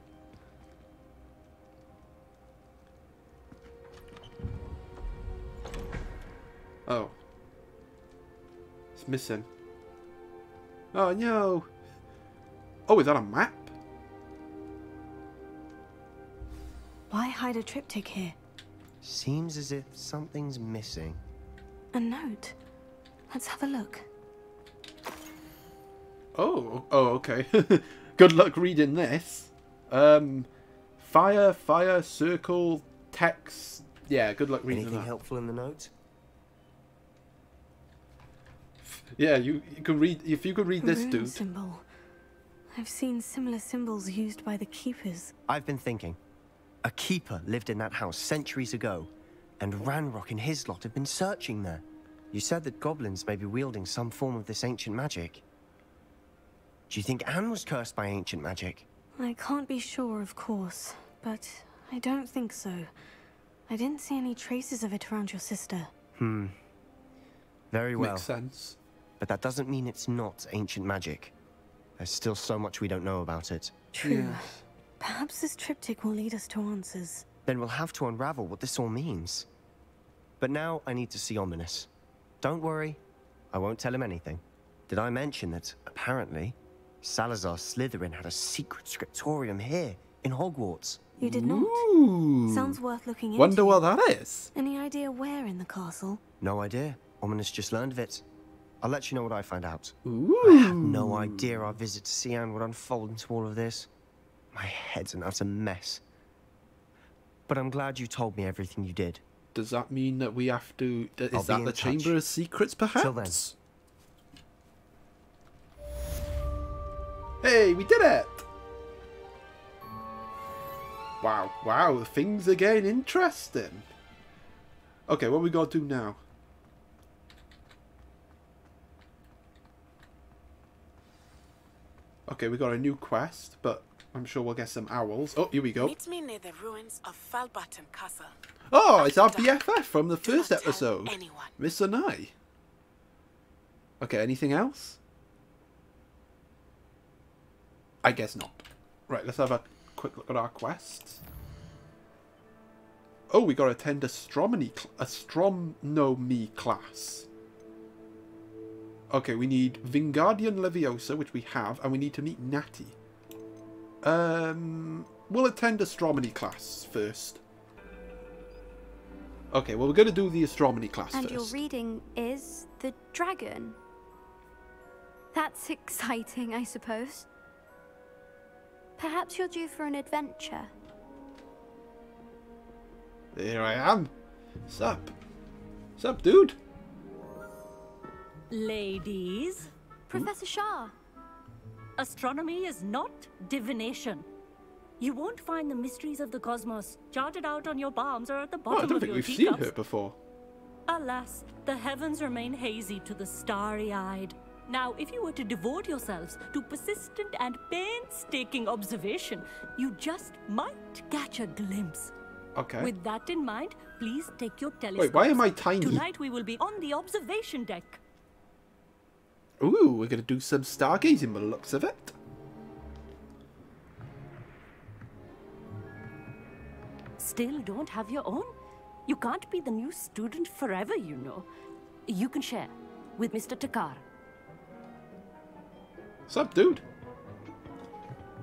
Oh. It's missing. Oh, no. Oh, is that a map? Why hide a triptych here? Seems as if something's missing. A note. Let's have a look. Oh, oh, okay. Good luck reading this. Um, fire, fire, circle, text. Yeah, good luck reading Anything that. helpful in the note? Yeah, you you can read if you could read this, Rune dude. symbol. I've seen similar symbols used by the keepers. I've been thinking. A keeper lived in that house centuries ago, and Ranrock and his lot have been searching there. You said that goblins may be wielding some form of this ancient magic. Do you think Anne was cursed by ancient magic? I can't be sure, of course, but I don't think so. I didn't see any traces of it around your sister. Hmm. Very well. Makes sense. But that doesn't mean it's not ancient magic. There's still so much we don't know about it. True. Perhaps this triptych will lead us to answers. Then we'll have to unravel what this all means. But now I need to see Ominis. Don't worry, I won't tell him anything. Did I mention that, apparently, Salazar Slytherin had a secret scriptorium here, in Hogwarts? You did not? Ooh. Sounds worth looking into. Wonder what that is. Any idea where in the castle? No idea. Ominis just learned of it. I'll let you know what I find out. Ooh. I had no idea our visit to Cian would unfold into all of this. My head's an utter mess. But I'm glad you told me everything you did. Does that mean that we have to... Is I'll that the touch. Chamber of Secrets, perhaps? Till then. Hey, we did it! Wow, wow, things are getting interesting. Okay, what we gotta do now? Okay, we got a new quest, but I'm sure we'll get some owls. Oh, here we go. Meet me near the ruins of Falbarton Castle. Oh, it's our BFF from the first episode. anyone. Miss Onai. Okay, anything else? I guess not. Right, let's have a quick look at our quests. Oh, we got to attend astronomy, cl- astronomy class. Okay, we need Wingardium Leviosa, which we have, and we need to meet Natty. Um, we'll attend astronomy class first. Okay, well, we're going to do the astronomy class And first. your reading is The Dragon. That's exciting, I suppose. Perhaps you're due for an adventure. There I am. Sup? Sup, dude? Ladies, Professor Shah, astronomy is not divination. You won't find the mysteries of the cosmos charted out on your palms or at the bottom Oh, I bottom don't of think your we've seen her before. Alas, the heavens remain hazy to the starry-eyed. Now, if you were to devote yourselves to persistent and painstaking observation, you just might catch a glimpse. Okay. With that in mind, please take your telescope. Wait, why am I tiny? Tonight we will be on the observation deck. Ooh, we're going to do some stargazing by the looks of it. Still don't have your own? You can't be the new student forever, you know. You can share with Mr. Thakkar. Sup, dude?